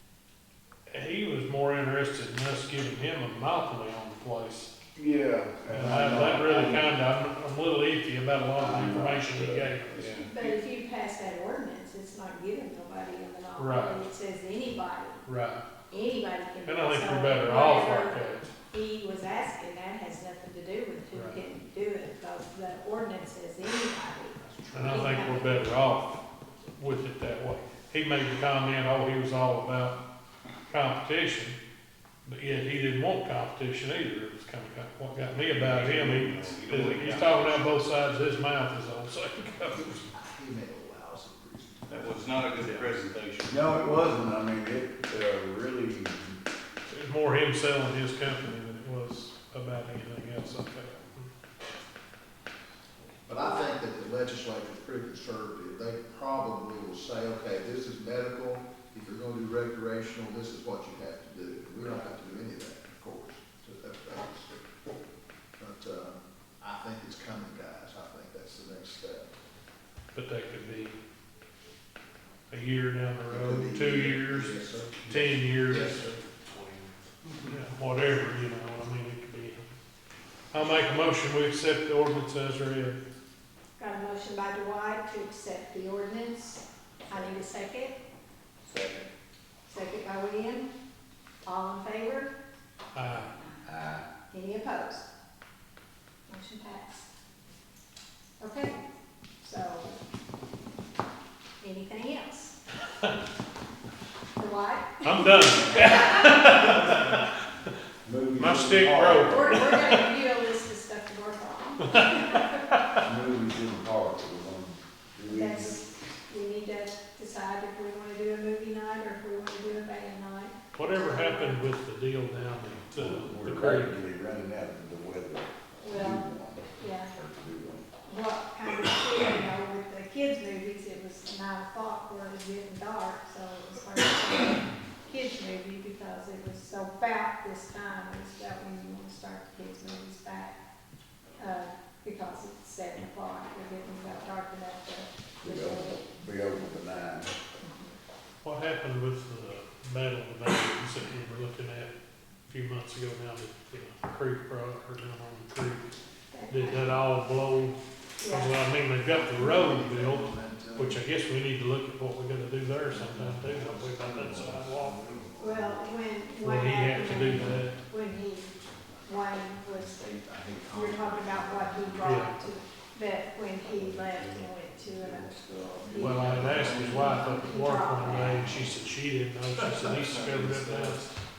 he was more interested in us giving him a monopoly on the place. Yeah. And Uh, that, that really kinda, I'm, I'm a little iffy about a lot of the information he gave. Yeah. But if you pass that ordinance, it's not giving nobody a Right. monopoly, it says anybody, Right, anybody can. and I think we're decide better off whatever like that. He was asking, that has nothing to do with who Right. can do it, because the ordinance says anybody. And I think we're better off with it that way. He made the comment, oh, he was all about competition, but yet he didn't want competition either. It was kind of what got me about uh, him. He, he's talking out both sides of his mouth, as old saying goes. He made a lousy presentation. That was not a good presentation. No, it wasn't, I mean, it, uh, really, It was more him selling his company than it was about anything else, I think. But I think that the legislature's pretty conservative. They probably will say, okay, this is medical, if you're gonna do recreational, this is what you have to do. We don't have to do any of that, of course. So that- that's- But, uh, I think it's coming, guys. I think that's the next step. But that could be a year down the Could road, be- two years, Yes, sir. ten years. Yes, sir. Yeah, whatever, you know, I mean, it could be. I'll make a motion, we accept the ordinance as read. Got a motion by Dwight to accept the ordinance. I need a second. second, Second by William. All in favor? Aye. I, Any opposed? Motion passed. Okay, so, anything else? Dwight? I'm done. moving. My stick broke. We're, we're gonna give you a list of stuff to work on. Movies in the park, we're gonna do it. That's, we need to decide if we wanna do a movie night or if we wanna do a band night. Whatever happened with the deal down at uh, We're the creek? rapidly running out of the weather. to do Well, one, or Yeah, to uh, do one. what kind of feel, you know, with the kids' movies, it was nine o'clock where it was getting dark, so it was hard to do a kids' movie because it was so about this time, it's about when you wanna start the kids' movies back. Uh, because it's seven o'clock, we're getting about dark enough to. Be open, be open to nine. What happened with the metal dimensions that we were looking at a few months ago down at the creek, bro, or down on the creek? Did that all blow? Yeah. Well, I mean, they've got the road built, Momentum. which I guess we need to look at what we're gonna do there sometime too, don't we, about that sidewalk? Well, when, Will what he have to do happened that? when he, Wayne was, you're talking about what he brought to, but when he left and went to another school. he- Well, I had asked his wife up at he work dropped one that. day, and she said she didn't know, she said he's discovered it now.